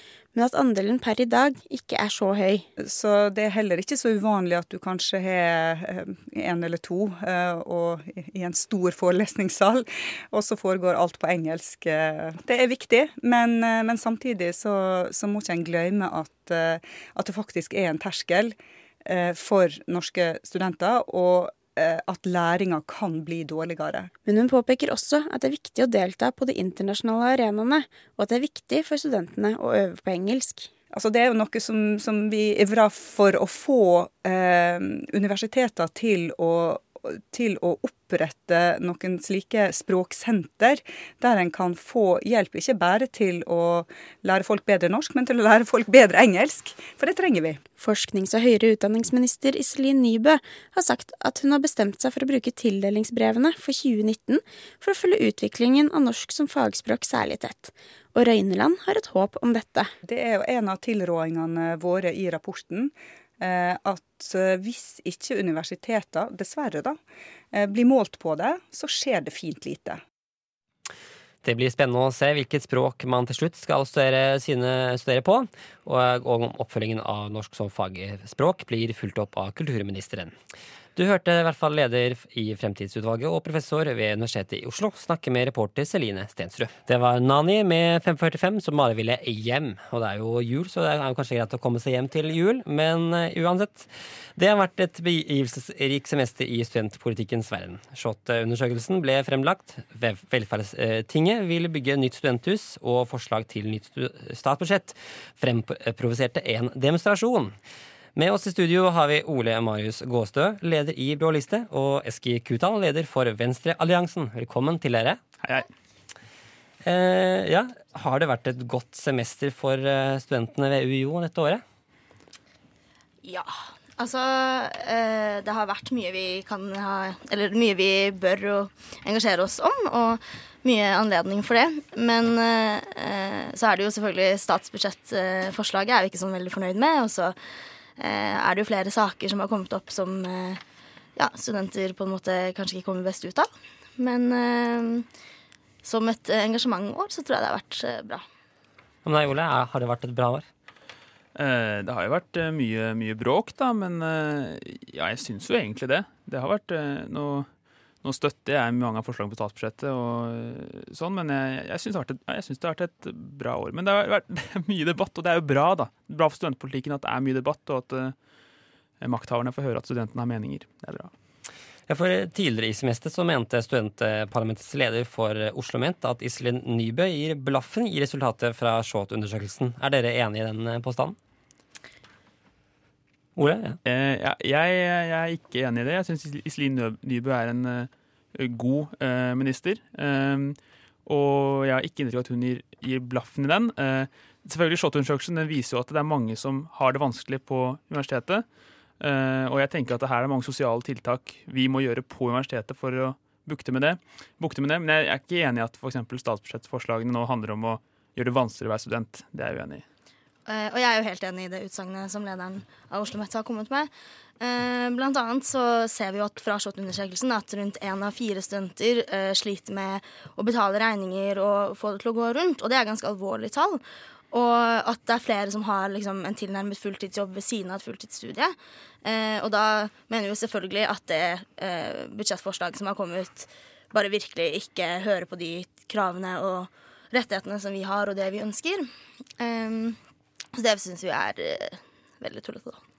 men at andelen per i dag ikke er så høy. Så det er heller ikke så uvanlig at du kanskje har en eller to og i en stor forelesningssal, og så foregår alt på engelsk. Det er viktig, men, men samtidig så, så må ikke en glemme at at, eh, det faktisk er en terskel eh, for norske studenter, og eh, at læringa kan bli dårligere. Men hun påpeker også at det er viktig å delta på de internasjonale arenaene, og at det er viktig for studentene å øve på engelsk. Altså det er jo noe som, som vi ivrer for å få eh, universiteter til å, til å opprette noen slike språksenter, der en kan få hjelp ikke bare til å lære folk bedre norsk, men til å lære folk bedre engelsk. For det trenger vi. Forsknings- og høyere utdanningsminister Iselin Nybø har sagt at hun har bestemt seg for å bruke tildelingsbrevene for 2019 for å følge utviklingen av norsk som fagspråk særlig tett. Og Røyneland har et håp om dette. Det er jo en av tilrådingene våre i rapporten. Eh, at eh, hvis ikke universiteter, dessverre da, eh, blir målt på det, så skjer det fint lite. Det blir spennende å se hvilket språk man til slutt skal studere, sine, studere på, og om oppfølgingen av norsk som fagspråk blir fulgt opp av kulturministeren. Du hørte i hvert fall leder i Fremtidsutvalget og professor ved Universitetet i Oslo snakke med reporter Celine Stensrud. Det var Nani med 545 som bare ville hjem. Og det er jo jul, så det er kanskje greit å komme seg hjem til jul. Men uh, uansett. Det har vært et begivelsesrikt semester i studentpolitikkens verden. SHoT-undersøkelsen ble fremlagt. Velferdstinget vil bygge nytt studenthus, og forslag til nytt statsbudsjett fremprovoserte en demonstrasjon. Med oss i studio har vi Ole Marius Gåstø, leder i Blå liste, og Eski Kutal, leder for Venstrealliansen. Velkommen til dere. Hei, hei. Eh, ja, har det vært et godt semester for eh, studentene ved UiO dette året? Ja. Altså, eh, det har vært mye vi kan ha Eller mye vi bør engasjere oss om, og mye anledning for det. Men eh, så er det jo selvfølgelig statsbudsjettforslaget er vi ikke sånn veldig fornøyd med. og så er det jo flere saker som har kommet opp som eh, ja, studenter på en måte kanskje ikke kommer best ut av. Men eh, som et engasjementår så tror jeg det har vært bra. Men deg, Ole, har det vært et bra år? Det har jo vært mye, mye bråk, da, men ja, jeg syns jo egentlig det. Det har vært noe nå støtter jeg mange av forslagene på statsbudsjettet, og sånn, men jeg, jeg syns det, det, har vært et bra år. Men det har vært mye debatt, og det er jo bra. da. Bra for studentpolitikken at det er mye debatt, og at uh, makthaverne får høre at studentene har meninger. Det er bra. Ja, for Tidligere i semester så mente studentparlamentets leder for Oslo Ment at Iselin Nybø gir blaffen i resultatet fra SHoT-undersøkelsen. Er dere enig i den påstanden? Ole? Ja. Eh, jeg, jeg, er ikke enig i det. Jeg syns Iselin Nybø er en uh, god uh, minister. Um, og jeg har ikke inntrykk av at hun gir, gir, blaffen i den. Selvfølgelig SHoT-undersøkelsen viser jo at det er mange som har det vanskelig på universitetet. og jeg tenker at det her er mange sosiale tiltak vi må gjøre på universitetet for å bukte med det. Bukte med det. Men jeg er ikke enig i at f.eks. statsbudsjettforslagene nå handler om å gjøre det vanskeligere å være student. Det er jeg uenig i. Eh, og jeg er jo helt enig i det utsagnet som lederen av Oslo Met har kommet med. Uh, blant annet så ser vi jo at fra SHoT-undersøkelsen at rundt én av fire studenter uh, sliter med å betale regninger og få det til å gå rundt, og det er ganske alvorlige tall. Og at det er flere som har liksom, en tilnærmet fulltidsjobb ved siden av et fulltidsstudie. Og da mener vi selvfølgelig at det budsjettforslaget som har kommet, bare virkelig ikke hører på de kravene og rettighetene som vi har, og det vi ønsker. Um, så det syns vi er uh, veldig tullete, da.